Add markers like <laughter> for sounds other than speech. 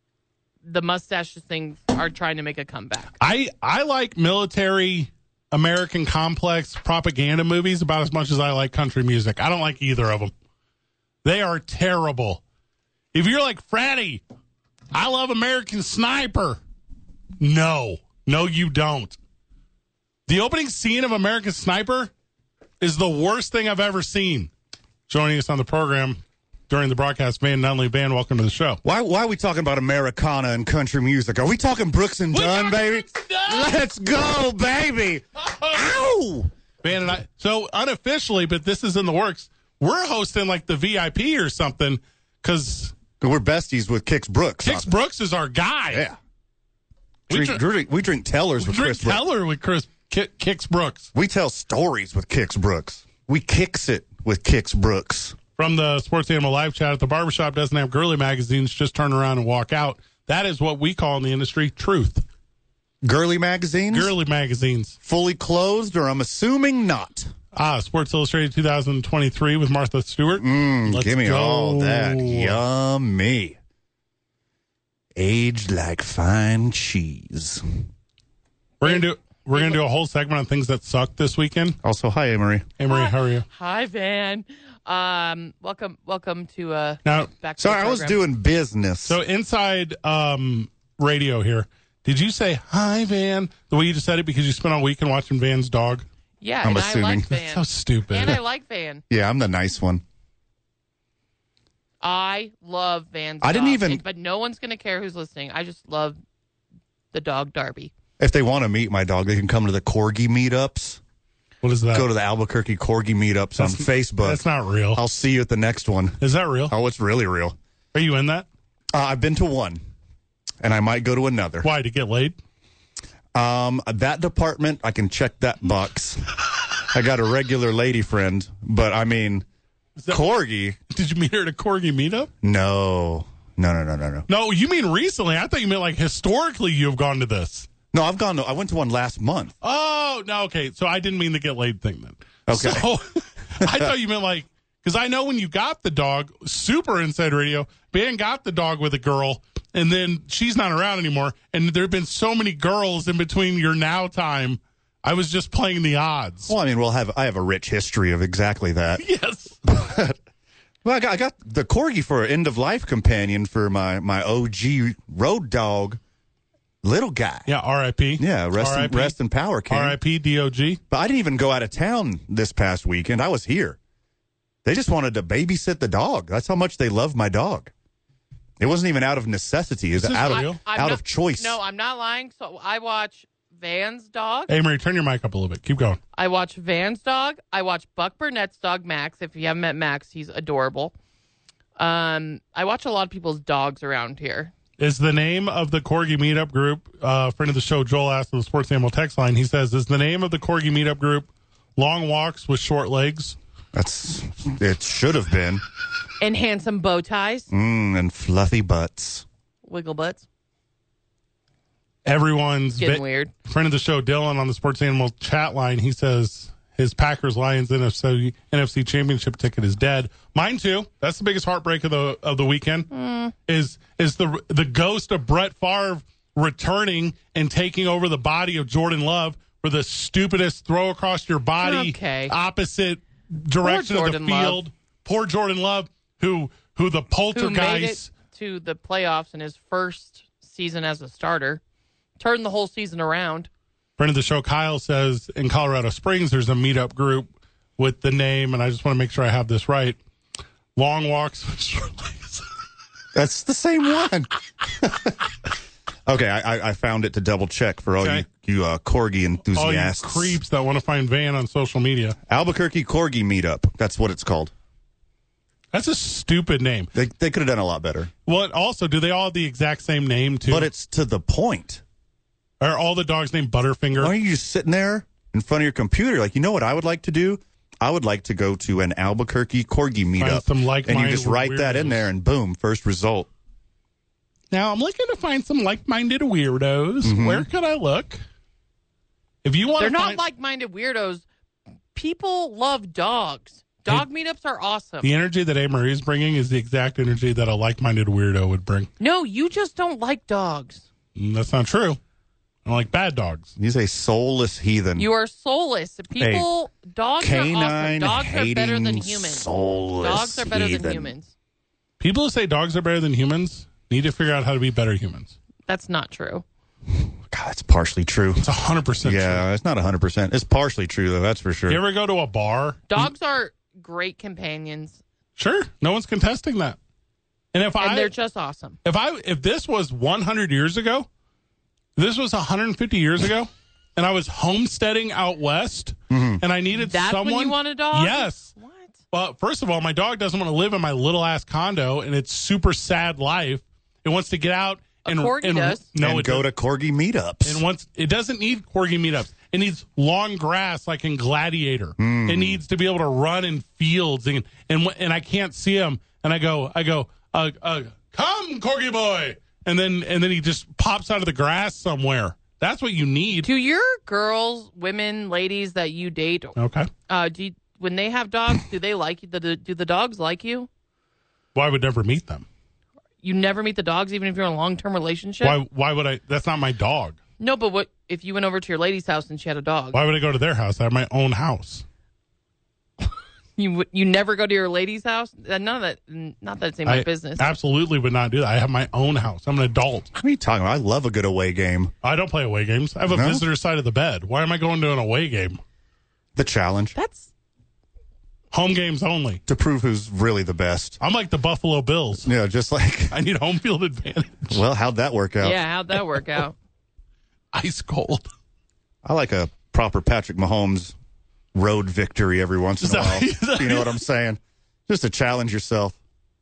the mustaches things are trying to make a comeback. I I like military American complex propaganda movies about as much as I like country music. I don't like either of them. They are terrible. If you're like Freddy, I love American Sniper. No, no, you don't. The opening scene of American Sniper is the worst thing I've ever seen. Joining us on the program during the broadcast, Van Nunley. Van, welcome to the show. Why, why are we talking about Americana and country music? Are we talking Brooks and We're Dunn, talking baby? Brooks and Dunn! Let's go, baby. Ow! Van and I. So unofficially, but this is in the works. We're hosting like the VIP or something because We're besties with Kix Brooks. Kix Brooks is our guy. Yeah. We We dr- drink, we drink tellers with Drink Chris Brooks. Teller with Chris Ki- Kix Brooks We tell stories with Kix Brooks. We kicks it with Kix Brooks. from the Sports Animal Live Chat. If the barbershop doesn't have girly magazines, just turn around and walk out. That is what we call in the industry truth. Girly magazines? Girly magazines. Fully closed, or I'm assuming not. Ah, Sports Illustrated 2023 with Martha Stewart. Let's Mm, Give me go. all that. Yummy. Aged like fine cheese. We're gonna do. We're gonna do a whole segment on things that suck this weekend. Also, hi, Emery. Amory, how are you? Hi, Van. Um, welcome, welcome to uh, Now, back. To Sorry, the I was program. doing business. So inside um, radio here, did you say hi Van the way you just said it because you spent all weekend watching Van's dog? Yeah, I'm and I assuming. like Van. So stupid. and I like Van. yeah, I'm the nice one. I love Van's. I didn't dog, even- and- but no one's gonna care who's listening. I just love the dog Darby. If they want to meet my dog, they can come to the corgi meetups. what is that? Go to the Albuquerque corgi meetups on Facebook. Uh, That's not real. I'll see you at the <laughs> next one. is that real? Oh, it's really real. Are you in that? Uh, I've been to one, and I might go to another. Why to get laid? <laughs> Um, that department, I can check that box. I got a regular lady friend, but I mean, corgi? Did you meet her at a corgi meetup? No, no, no, no, no, no. No, you mean recently. I thought you meant like historically you have gone to this. No, I've gone. To, I went to one last month. Oh no, okay. So I didn't mean the get laid thing then. Okay. So <laughs> I thought you meant like because I know when you got the dog, super inside radio, Ben got the dog with a girl, and then she's not around anymore, and there have been so many girls in between your now time. I was just playing the odds. Well, I mean, we'll have. I have a rich history of exactly that. <laughs> Yes. Well, I got, I got the corgi for an end of life companion for my my OG road dog, little guy. Yeah. R.I.P. Yeah, rest in, R.I.P. rest in power, King. R.I.P. D.O.G. But I didn't even go out of town this past weekend. I was here. They just wanted to babysit the dog. That's how much they love my dog. It wasn't even out of necessity. It's This is out real. of I'm out not- of choice. No, I'm not lying. So I watch Van's dog. Hey, Mary, turn your mic up a little bit. Keep going. I watch Van's dog. I watch Buck Burnett's dog, Max. If you haven't met Max, he's adorable. Um, I watch a lot of people's dogs around here. Is the name of the Corgi Meetup Group, uh, friend of the show, Joel asked on the Sports Animal text line. He says, Is the name of the Corgi Meetup Group Long Walks with Short Legs? That's it. Should have been And handsome bow ties, mm, and fluffy butts. wiggle butts. Everyone's Getting va- weird. friend of the show, Dylan, on the Sports Animal chat line. He says, His Packers Lions NFC NFC Championship ticket is dead. Mine too. That's the biggest heartbreak of the of the weekend. Hmm. Is is the the ghost of Brett Favre returning and taking over the body of Jordan Love for the stupidest throw across your body Okay. opposite direction of the Jordan Love. field. Poor Jordan Love who who the who made it poltergeist to the playoffs in his first season as a starter, turned the whole season around. friend of the show Kyle says in Colorado Springs there's a meetup group with the name, and I just want to make sure I have this right. Long walks. with Short <laughs> Legs. That's the same one. <laughs> okay, I, I- I found it to double check for all Okay. you, you uh, corgi All you enthusiasts. creeps that want to find Van on social media. Albuquerque Corgi Meetup. That's what it's called. That's a stupid name. They, they could have done a lot better, Well, also, do they all have the exact same name too? but it's to the point. Are all the dogs named Why Butterfinger? are you just sitting there in front of your computer? Like, you know what I would like to do? I would like to go to an Albuquerque Corgi meetup. some and you like-minded just write that in weirdos. there, and boom, first result. Now I'm looking to find some like-minded weirdos. Mm-hmm. Where could I look? If you want They're to not find- like-minded weirdos. People love dogs. Dog meetups are awesome. the energy that A. Marie is bringing is the exact energy that a like-minded weirdo would bring. No, you just don't like dogs. Mm, That's not true. I don't like bad dogs. He's a soulless heathen. You are soulless. People, dogs are awesome. canine Dogs are better than hating humans. soulless dogs are better heathen. than humans. People who say dogs are better than humans need to figure out how to be better humans. That's not true. God, it's partially true. It's 100% Yeah, it's not 100%. It's partially true, though, that's for sure. true. You ever go to a bar? Dogs are great companions, Sure. No one's contesting that. And if and I they're just awesome. if I if this was 100 years ago, this was 150 years ago, <laughs> and I was homesteading out west, Mm-hmm. and I needed That's someone. when you want a dog. Yes. What? Well, first of all, my dog doesn't want to live in my little ass condo, and it's super sad life. It wants to get out and corgi and, does. No, and it go doesn't. to corgi meetups. And once it doesn't need corgi meetups. It needs long grass like in Gladiator. It needs to be able to run in fields and and wh- and I can't see him. And I go, I go, uh, uh, come corgi boy. And then and then he just pops out of the grass somewhere. That's what you need. Do your girls, women, ladies that you date, Okay. uh, do you- when they have dogs, do they like you? Do the, do the dogs like you? Why would never meet them? You never meet the dogs, even if you're in a long-term relationship. Why why would I? That's not my dog. No, but what if you went over to your lady's house and she had a dog? Why would I go to their house? I have my own house. You would- you never go to your lady's house. Uh, None of that. n- Not that it's in my I business. absolutely would not do that. I have my own house. I'm an adult. What are you talking about? I love a good away game. I don't play away games. I have a No? visitor side of the bed. Why am I going to an away game? The challenge That's Home games only. to prove who's really the best. I'm like the Buffalo <laughs> Bills. Yeah, just <laughs> like, I need home field advantage. well, how'd that work out? yeah. How'd that work out? Ice cold. I like a proper Patrick Mahomes road victory every once <laughs> in a Is that- while. you know what I'm saying? Just to challenge yourself,